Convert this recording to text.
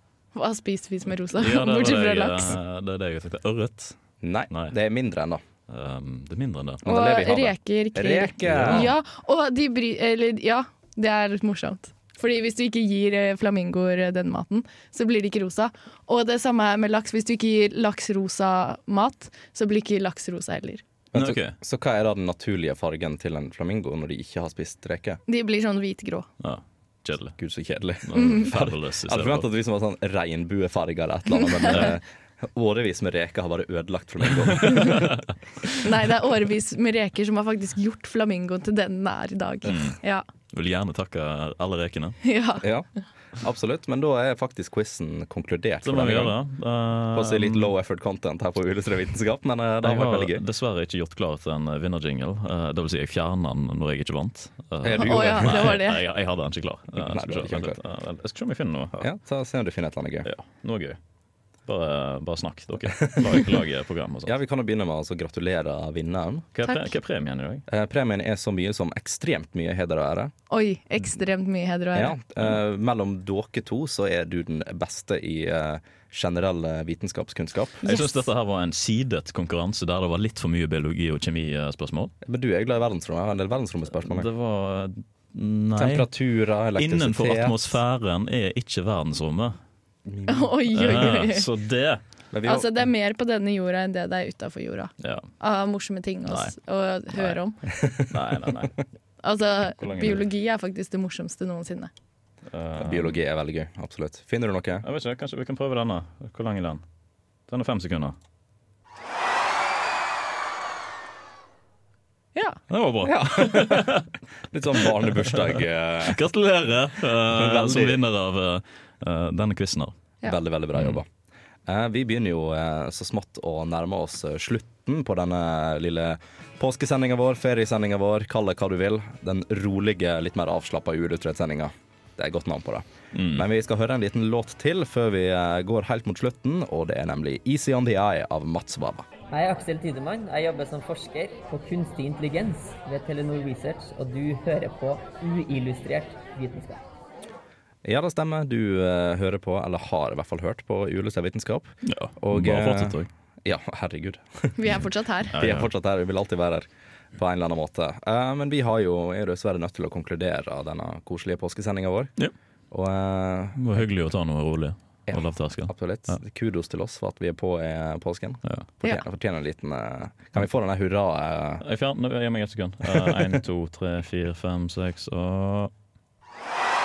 Hva spiser vi som er rosa? Ja, det, var det, Bortsett fra jeg, laks. eh, det er det jeg tenkte. Ørret. nei, Nei. det er mindre enn da. Um, det er mindre enn det. Men da lever vi Og i havet. reker. krill. Reker! Ja, og de bry... Eller, ja, det er litt morsomt. Fordi hvis du ikke gir eh, flamingoer eh, den maten, så blir de ikke rosa. Og det samme er med laks. Hvis du ikke gir laks rosa mat, så blir ikke laks rosa heller. Men Nei, så, ok. så hva er da den naturlige fargen til en flamingo når de ikke har spist reker? De blir sånn hvitgrå. Ja, kjedelig. Gud, så kjedelig. Fabulous. Jeg hadde forventet at det liksom var sånn regnbuefarger eller et eller annet, men eh, årevis med reker har bare ødelagt flamingoen. Nei, det er årevis med reker som har faktisk gjort flamingoen til den den er i dag. Ja. Vil gjerne takke alle rekene. ja. Ja, absolutt. Men da er faktisk quizen konkludert. Det for må denne vi gjøre. gangen. Uh, På å si litt low effort content her på Uillustrert vitenskap, men eh, det jeg har vært har veldig gøy. dessverre ikke gjort klar til en eh, vinnerjingle. Eh, det vil si, jeg fjerner den når jeg ikke vant. Eh, Er du- Å ja, det var det. Nei, jeg, jeg hadde den ikke klar. Eh, Nei, du skal hadde vi ikke se, vent den litt. Eh, vent, jeg skal se om jeg finner noe. her. Ja, ta Se om du finner et eller annet gøy. Ja, noe gøy. Bare, bare snakk, dere. Lag, lag program og sånt. Ja, Vi kan jo begynne med å altså gratulere vinneren. Hva, er pre Takk. hva er premien i dag? Eh, Premien er så mye som ekstremt mye heder og ære. Oi, ekstremt mye heder og Ja, ære. eh, mellom dere to så er du den beste i eh, generell eh, vitenskapskunnskap. Jeg syns dette her var en sidet konkurranse der det var litt for mye biologi- og kjemispørsmål. Men du er glad i verdensrommet. Jeg har en del verdensromspørsmål. jeg. Det var Nei. Temperaturer, elektrisitet Innenfor atmosfæren er ikke verdensrommet. Oi, oi, Eh, oi. så det Men vi har- Altså, det er mer på denne jorda enn det det er utafor jorda. ja. Av morsomme ting å, s- å høre om. Nei, nei, nei. Altså, Hvor lang er det? biologi er faktisk det morsomste noensinne. Eh, Biologi er veldig gøy. Absolutt. Finner du noe? jeg vet ikke, Kanskje vi kan prøve denne. Hvor lang er den? Den er fem sekunder. Ja. Det var bra. Litt sånn barnebursdag. eh, Gratulerer eh, Veldig. som vinner av eh, denne quizen her. Ja. Veldig, veldig bra jobba. Eh, Vi begynner jo eh, så smått å nærme oss eh, slutten på denne lille påskesendinga vår, feriesendinga vår, kall det hva du vil. Den rolige, litt mer avslappa Uillustrert-sendinga. Det er et godt navn på det. Men vi skal høre en liten låt til før vi eh, går helt mot slutten, og det er nemlig 'Easy On The Eye' av Mats Wawa. Jeg er Aksel Tidemann. Jeg jobber som forsker på kunstig intelligens ved Telenor Research, og du hører på uillustrert vitenskap. Ja, det stemmer. Du eh, hører på, eller har i hvert fall hørt på, uillustrert vitenskap. Ja, Og, bare eh, fortsett, jeg. Ja, herregud. Vi er fortsatt her. Vi er fortsatt her, vi vil alltid være her. På en eller annen måte. Eh, men vi har jo, er jo dessverre nødt til å konkludere denne koselige påskesendinga vår. Ja. Og eh, Det var hyggelig å ta noe rolig Ja. og lavterskel. absolutt, kudos til oss for at vi er på i eh, påsken. Ja. Fortjener, fortjener en liten eh, Kan vi få den der hurra eh, Jeg fjerner Gi meg ett sekund. Én, to, tre, fire, fem, seks og